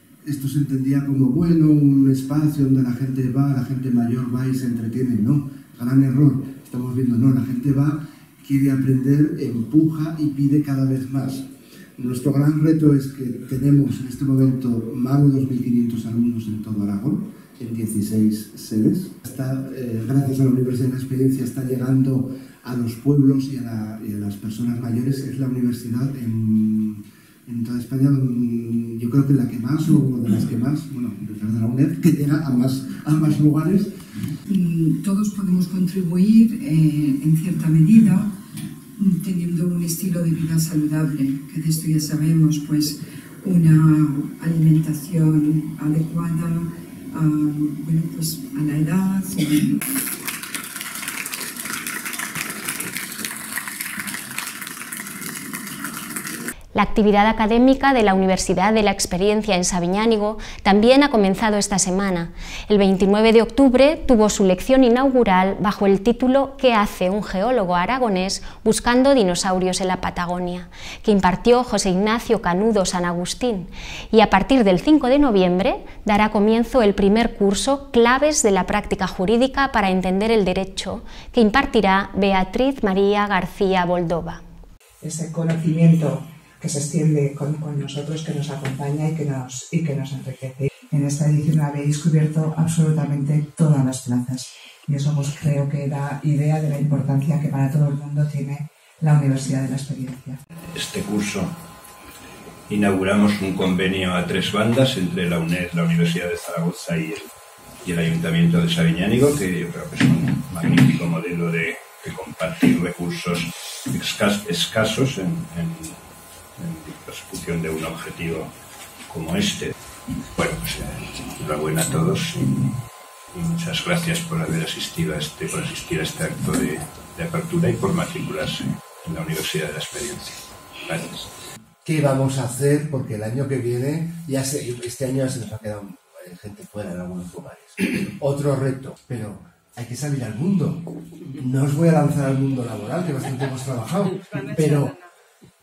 esto se entendía como, bueno, un espacio donde la gente va, la gente mayor va y se entretiene. No, gran error. Estamos viendo, no, la gente va, quiere aprender, empuja y pide cada vez más. Nuestro gran reto es que tenemos en este momento más de 2.500 alumnos en todo Aragón, en 16 sedes. Eh, gracias a la Universidad de la Experiencia está llegando a los pueblos y a, las personas mayores. Es la universidad en, toda España, yo creo que la que más o de las que más, bueno, de la UNED, que llega a más, a más lugares. Todos podemos contribuir eh, en cierta medida teniendo un estilo de vida saludable, que de esto ya sabemos, pues una alimentación adecuada a, bueno, pues, a la edad. La actividad académica de la Universidad de la Experiencia en Sabiñánigo también ha comenzado esta semana. El 29 de octubre tuvo su lección inaugural bajo el título ¿Qué hace un geólogo aragonés buscando dinosaurios en la Patagonia?, que impartió José Ignacio Canudo San Agustín. Y a partir del 5 de noviembre dará comienzo el primer curso Claves de la práctica jurídica para entender el derecho, que impartirá Beatriz María García Boldova. Ese conocimiento que se extiende con, con, nosotros, que nos acompaña y que nos, y que nos enriquece. En esta edición habéis cubierto absolutamente todas las plazas y eso pues creo que da idea de la importancia que para todo el mundo tiene la Universidad de la Experiencia. Este curso inauguramos un convenio a tres bandas entre la UNED, la Universidad de Zaragoza y el, y el Ayuntamiento de Sabiñánigo, que yo creo que es un magnífico modelo de, de compartir recursos escas, escasos en en persecución de un objetivo como este. Bueno, pues eh, enhorabuena a todos y, muchas gracias por haber asistido a este, por asistir a este acto de, de apertura y por matricularse en la Universidad de la Experiencia. Gracias. ¿Qué vamos a hacer? Porque el año que viene, ya se, este año ya se nos ha quedado gente fuera en algunos lugares. Otro reto, pero hay que salir al mundo. No os voy a lanzar al mundo laboral, que bastante hemos trabajado, pero